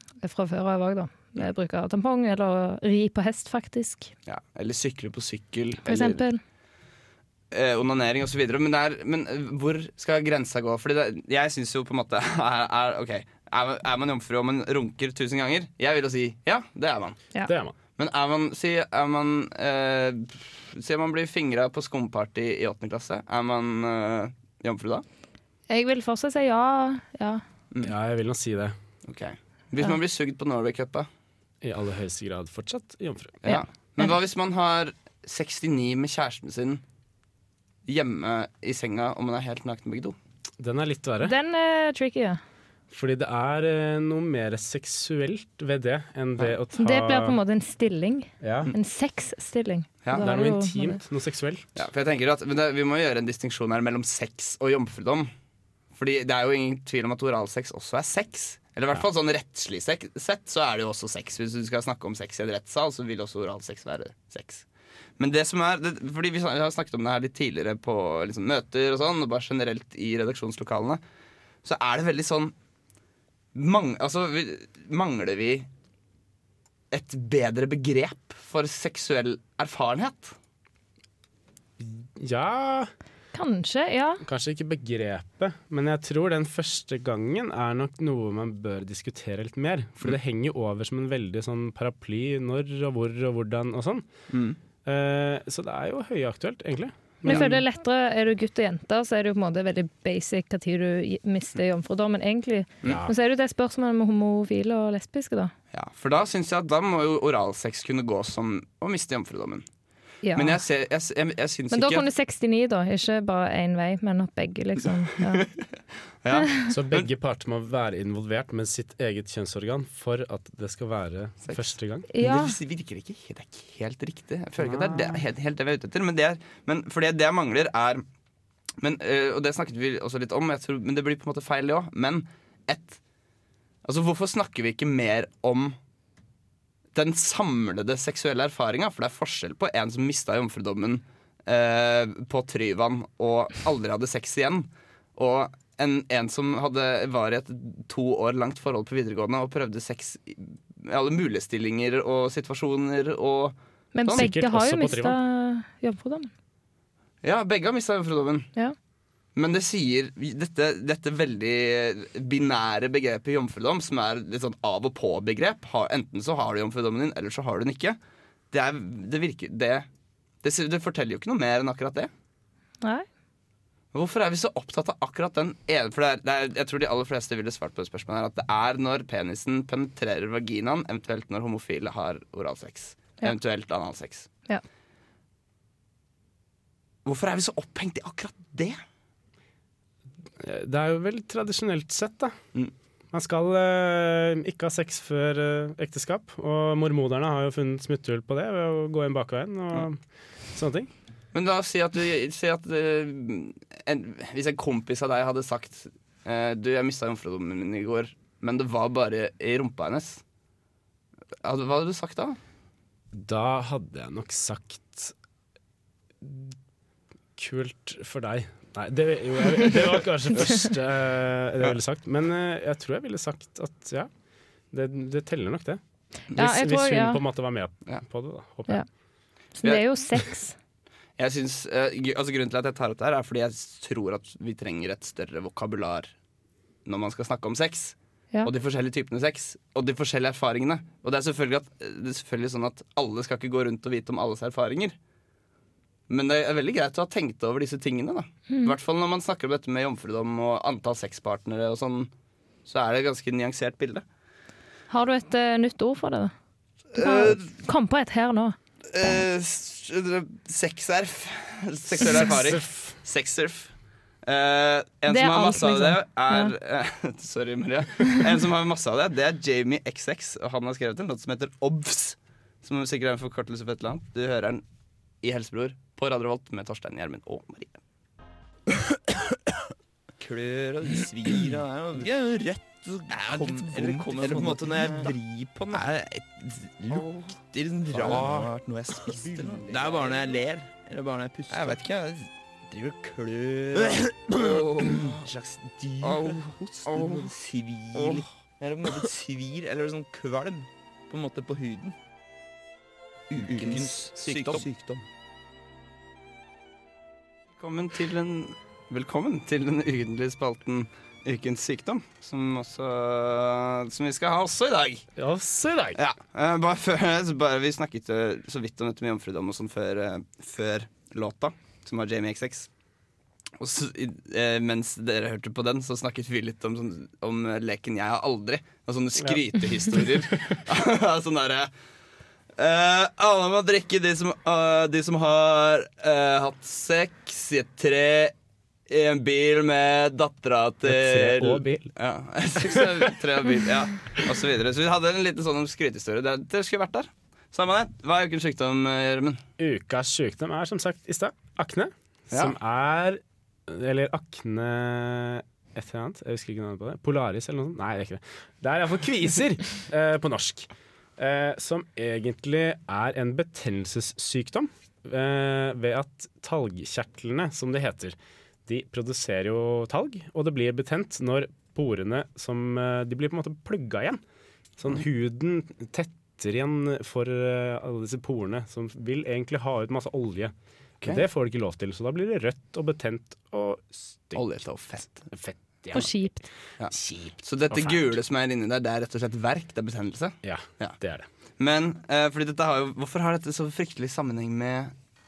fra før av òg, da. Bruk av tampong, eller ri på hest, faktisk. Ja, eller sykle på sykkel. For eksempel. eh, onanering osv. Men, men eh, hvor skal grensa gå? Fordi det, jeg syns jo på en måte er, er, OK, er, man- er man jomfru og man runker tusen ganger? Jeg vil jo si ja, det er man. Ja. Det er man. Men er man Si er man eh, Si man blir fingra på skumparty i åttende klasse. Er man eh, jomfru da? Jeg vil fortsatt si ja. Ja. Ja, jeg vil nå si det. Okay. Hvis Ja. man blir sugd på Norway Cup, da? I aller høyeste grad fortsatt jomfru. Ja. Men hva hvis man har 69 med kjæresten sin hjemme i senga, og man er helt naken begge to? Den er litt verre. Den er tricky, ja. Fordi det er eh, noe mer seksuelt ved det enn det å ta Det blir på en måte en stilling. Ja. En sexstilling. Ja, Det er noe intimt, noe seksuelt. Ja, for jeg tenker at men det, Vi må gjøre en distinksjon her mellom sex og jomfrudom. Fordi det er jo ingen tvil om at oralsex også er sex. Eller i hvert fall sånn rettslig sett så er det jo også sex. Hvis du skal snakke om sex i en rettssal, så vil også oralsex være sex. Men det som er det, Fordi vi har snakket om det her litt tidligere på liksom, møter og sånn, og bare generelt i redaksjonslokalene, så er det veldig sånn mang, Altså, vi, mangler vi et bedre begrep for seksuell erfarenhet? Ja Kanskje, ja. Kanskje ikke begrepet, men jeg tror den første gangen er nok noe man bør diskutere litt mer. For det henger over som en veldig sånn paraply når og hvor og hvordan og sånn. Mm. Eh, så det er jo høyaktuelt, egentlig. Men jeg føler det er lettere, er du gutt og jente, så er det jo på en måte veldig basic tid du mister jomfrudommen, egentlig. Ja. Men så er det jo det spørsmålet med homofile og lesbiske, da. Ja, for da syns jeg at da må jo oralsex kunne gå som å miste jomfrudommen. Ja. Men jeg, ser, jeg, jeg, jeg syns Men da ikke kunne 69, da. Ikke bare én vei, men at begge, liksom. Ja. ja. Så begge parter må være involvert med sitt eget kjønnsorgan for at det skal være første gang. Ja. Men det virker ikke, det er ikke helt riktig. Jeg føler ikke at det er det, helt, helt det vi er ute etter. Men det, er, men fordi det jeg mangler, er men, øh, Og det snakket vi også litt om, jeg tror, men det blir på en måte feil, det òg. Men et Altså, hvorfor snakker vi ikke mer om den samlede seksuelle erfaringa? For det er forskjell på en som mista jomfrudommen eh, på Tryvann og aldri hadde sex igjen, og en, en som hadde, var i et to år langt forhold på videregående og prøvde sex i alle mulige stillinger og situasjoner og Men sånn. begge har jo mista jomfrudommen. Ja, begge har mista jomfrudommen. Ja. Men det sier dette, dette veldig binære begrepet jomfrudom, som er litt sånn av og på-begrep. Enten så har du jomfrudommen din, eller så har du den ikke. Det, er, det virker det, det, det forteller jo ikke noe mer enn akkurat det. Nei. Hvorfor er vi så opptatt av akkurat den ene? For det er, det er, jeg tror de aller fleste ville svart på det spørsmålet her at det er når penisen penetrerer vaginaen, eventuelt når homofile har oralsex. Ja. Eventuelt analsex. Ja. Hvorfor er vi så opphengt i akkurat det? Det er jo vel tradisjonelt sett, da. Man skal eh, ikke ha sex før eh, ekteskap, og mormoderne har jo funnet smutthull på det ved å gå inn bakveien og sånne ting. Men la oss si at, du, si at eh, en, Hvis en kompis av deg hadde sagt eh, Du, jeg mista jomfrudommen min i går, men det var bare i rumpa hennes. Hadde- Hva hadde du sagt da? Da hadde jeg nok sagt Kult for deg. Nei, det, jo, jeg, det var kanskje først uh, det jeg ville sagt. Men uh, jeg tror jeg ville sagt at ja, det, det teller nok, det. Hvis, Ja, jeg tror- hvis hun ja. på en måte var med på det, da. Håper jeg. Så det er jo sex. Jeg synes, uh, altså Grunnen til at jeg tar opp det her, er fordi jeg tror at vi trenger et større vokabular når man skal snakke om sex. Ja. Og de forskjellige typene sex, og de forskjellige erfaringene. Og det er selvfølgelig, at, det er selvfølgelig sånn at alle skal ikke gå rundt og vite om alles erfaringer. Men det er veldig greit å ha tenkt over disse tingene. da I Mm. hvert fall når man snakker om dette med jomfrudom og antall sexpartnere og sånn, så er det et ganske nyansert bilde. Har du et uh, nytt ord for det? da? Kan- Kom på et her nå. Uh, Sexerf. Seksuell erfaring. Sexerf. Uh, en Det som har masse masse av det, er ja. uh, Sorry, Maria. En som har masse av det, det er Jamie XX. Og han har skrevet en låt som heter Obs. Som sikkert er en forkortelse for et eller annet. Du hører den i Helsebror på Radio Volt med Torstein Gjermund og Marie. klør og svir og det er jo- det er jo rødt. kom- eller, eller på en måte når jeg vrir på den Det lukter sånn rart noe jeg spiste. Det er bare når jeg ler. Eller bare når jeg puster. Jeg vet ikke. Jeg driver og klør. En slags dyr. Hoster. på Svir. Eller på en måte svir, eller sånn kvalm. På en måte på huden. Ukens sykdom. Velkommen til den, velkommen til den ukentlige spalten Ukens sykdom, som, også, som vi skal ha også i dag. Også i dag. Ja, eh, bare før, bare, Vi snakket eh, så vidt om dette med jomfrudom og sånn før, eh, før låta, som var Jamie XX. Og så, i- eh, mens dere hørte på den, så snakket vi litt om, sånn, om leken 'Jeg har aldri'. Og sånne skrytehistorier. sånn derre eh, Alle må drikke de som, uh, de som har uh, hatt sex i et tre i en bil med dattera til Et tre og bil. Ja, tre og bil, ja. Og så videre. Så vi hadde en liten sånn skrytehistorie. Dere skulle vært der. Samme det. Hva er ukens sykdom, Gjermund? Ukas sykdom er som sagt i stad akne. Ja. Som er Eller akne et eller annet. Jeg husker ikke navnet på det. Polaris eller noe sånt. Nei, det er ikke det. Det er iallfall kviser eh, på norsk. Eh, som egentlig er en betennelsessykdom eh, ved at talgkjertlene, som det heter, de produserer jo talg, og det blir betent når porene som eh, De blir på en måte plugga igjen. Sånn huden tetter igjen for eh, alle disse porene som vil egentlig ha ut masse olje. Det får du ikke lov til, så da blir det rødt og betent og stygt. Oljete og fett. Fett, ja. Og kjipt. Ja. Så dette gule som er inni der, det er rett og slett verk? Det er betennelse? Ja, det er det. Men eh, fordi dette har jo, hvorfor har dette så fryktelig sammenheng med,